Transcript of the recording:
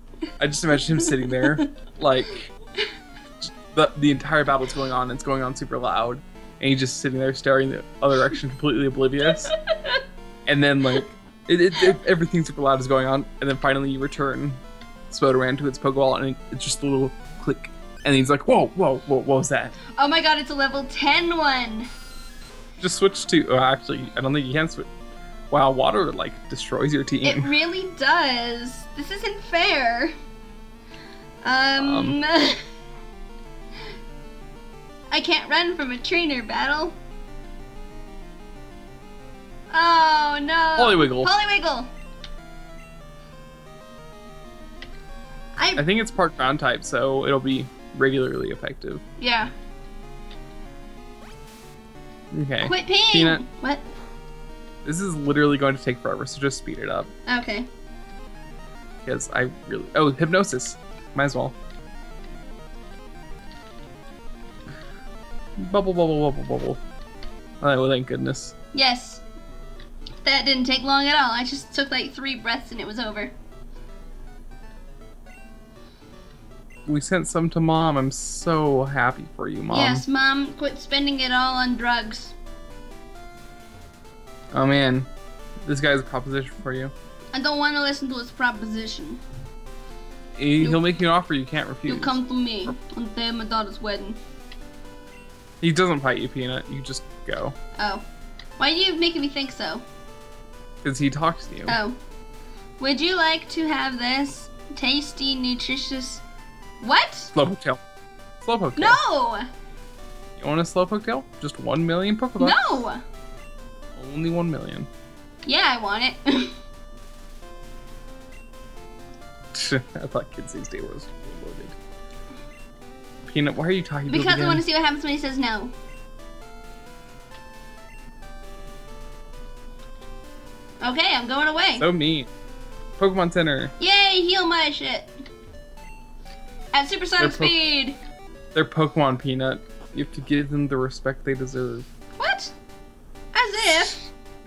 I just imagine him sitting there, like the the entire battle's going on. It's going on super loud, and he's just sitting there staring the other direction, completely oblivious. And then like it, it, it, everything super loud is going on, and then finally you return Spodoran to its Pokeball, and it's just a little click, and he's like, "Whoa, whoa, whoa, what was that?" Oh my god, it's a level 10 one. Just switch to. Oh, actually, I don't think you can switch. Wow, water like destroys your team. It really does. This isn't fair. Um, Um. I can't run from a trainer battle. Oh no. Poliwhiggle. Poliwhiggle. I I think it's part ground type, so it'll be regularly effective. yeah. Okay. Quit peeing. Peanut. What? This is literally going to take forever, so just speed it up. Okay. Because I really. Oh, hypnosis. Might as well. Bubble, bubble, bubble, bubble. Oh, well, thank goodness. Yes. That didn't take long at all. I just took like three breaths and it was over. We sent some to mom. I'm so happy for you, mom. Yes, mom, quit spending it all on drugs. Oh man, this guy's a proposition for you. I don't want to listen to his proposition. He- He'll make you an offer you can't refuse. You come to me on the day of my daughter's wedding. He doesn't fight you, Peanut. You just go. Oh. Why are you making me think so? Because he talks to you. Oh. Would you like to have this tasty, nutritious. What? Slowpoke tail. Slowpoke tail. No! You want a Slowpoke tail? Just one million Pokebucks. No! Only one million. Yeah, I want it. I thought Kids These Days was loaded. Peanut, why are you talking to because I want to see what happens when he says no. Okay, I'm going away. So mean. Pokemon Center. Yay, heal my shit. At supersonic They're speed. They're Pokemon Peanut. You have to give them the respect they deserve. What? As if.